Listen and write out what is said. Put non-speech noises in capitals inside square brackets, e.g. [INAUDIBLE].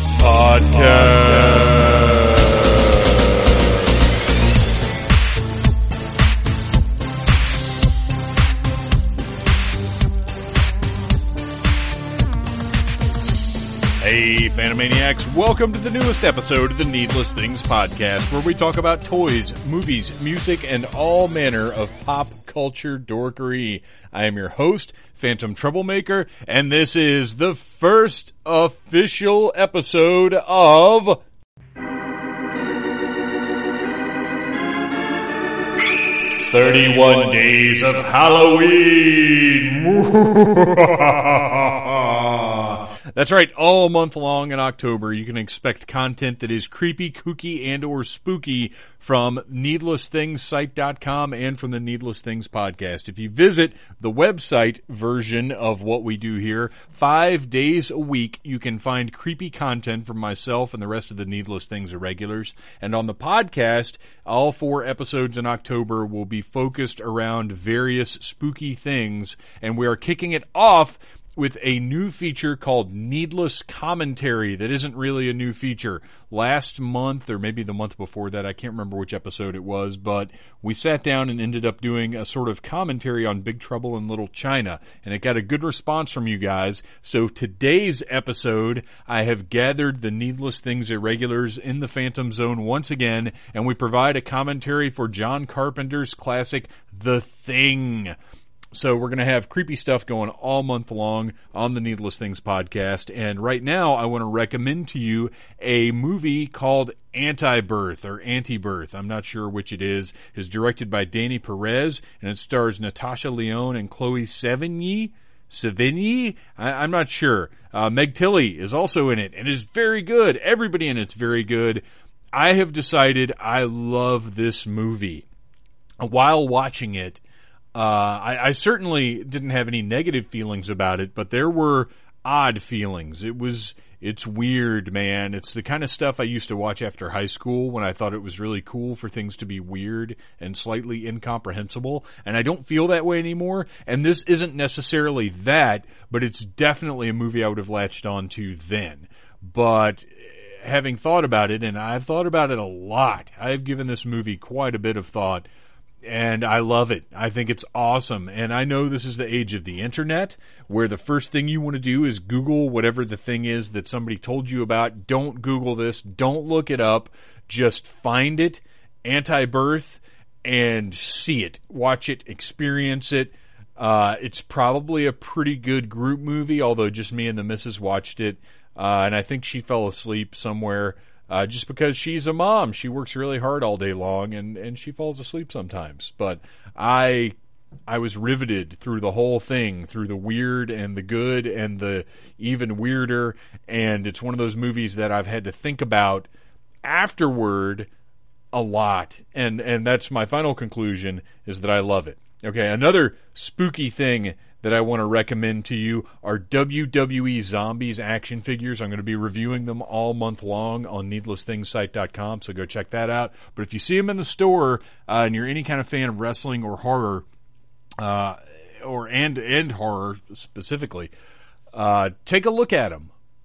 podcast. Hey, Phantomaniacs, welcome to the newest episode of the Needless Things Podcast, where we talk about toys, movies, music, and all manner of pop culture dorkery. I am your host, Phantom Troublemaker, and this is the first official episode of Thirty-one Days of [LAUGHS] Halloween. That's right. All month long in October, you can expect content that is creepy, kooky, and or spooky from needlessthingssite.com and from the Needless Things podcast. If you visit the website version of what we do here, five days a week, you can find creepy content from myself and the rest of the Needless Things irregulars. And on the podcast, all four episodes in October will be focused around various spooky things. And we are kicking it off with a new feature called Needless Commentary that isn't really a new feature. Last month, or maybe the month before that, I can't remember which episode it was, but we sat down and ended up doing a sort of commentary on Big Trouble in Little China, and it got a good response from you guys. So today's episode, I have gathered the Needless Things Irregulars in the Phantom Zone once again, and we provide a commentary for John Carpenter's classic, The Thing. So we're going to have creepy stuff going all month long on the Needless Things podcast. And right now, I want to recommend to you a movie called Anti-Birth or Anti-Birth. I'm not sure which it is. It's directed by Danny Perez and it stars Natasha Leone and Chloe Sevigny. Savigny? I, I'm not sure. Uh, Meg Tilly is also in it and is very good. Everybody in it's very good. I have decided I love this movie. While watching it, uh, I, I certainly didn't have any negative feelings about it, but there were odd feelings. It was, it's weird, man. It's the kind of stuff I used to watch after high school when I thought it was really cool for things to be weird and slightly incomprehensible. And I don't feel that way anymore. And this isn't necessarily that, but it's definitely a movie I would have latched on to then. But eh, having thought about it, and I've thought about it a lot, I've given this movie quite a bit of thought and I love it. I think it's awesome. And I know this is the age of the internet where the first thing you want to do is Google whatever the thing is that somebody told you about. Don't Google this. Don't look it up. Just find it, anti birth, and see it. Watch it, experience it. Uh, it's probably a pretty good group movie, although just me and the missus watched it. Uh, and I think she fell asleep somewhere uh, just because she's a mom. She works really hard all day long and, and she falls asleep sometimes. But I I was riveted through the whole thing, through the weird and the good and the even weirder. And it's one of those movies that I've had to think about afterward a lot and and that's my final conclusion is that I love it. Okay, another spooky thing that I want to recommend to you are WWE Zombies action figures. I'm going to be reviewing them all month long on needlessthingssite.com, so go check that out. But if you see them in the store uh, and you're any kind of fan of wrestling or horror, uh, or and and horror specifically, uh, take a look at them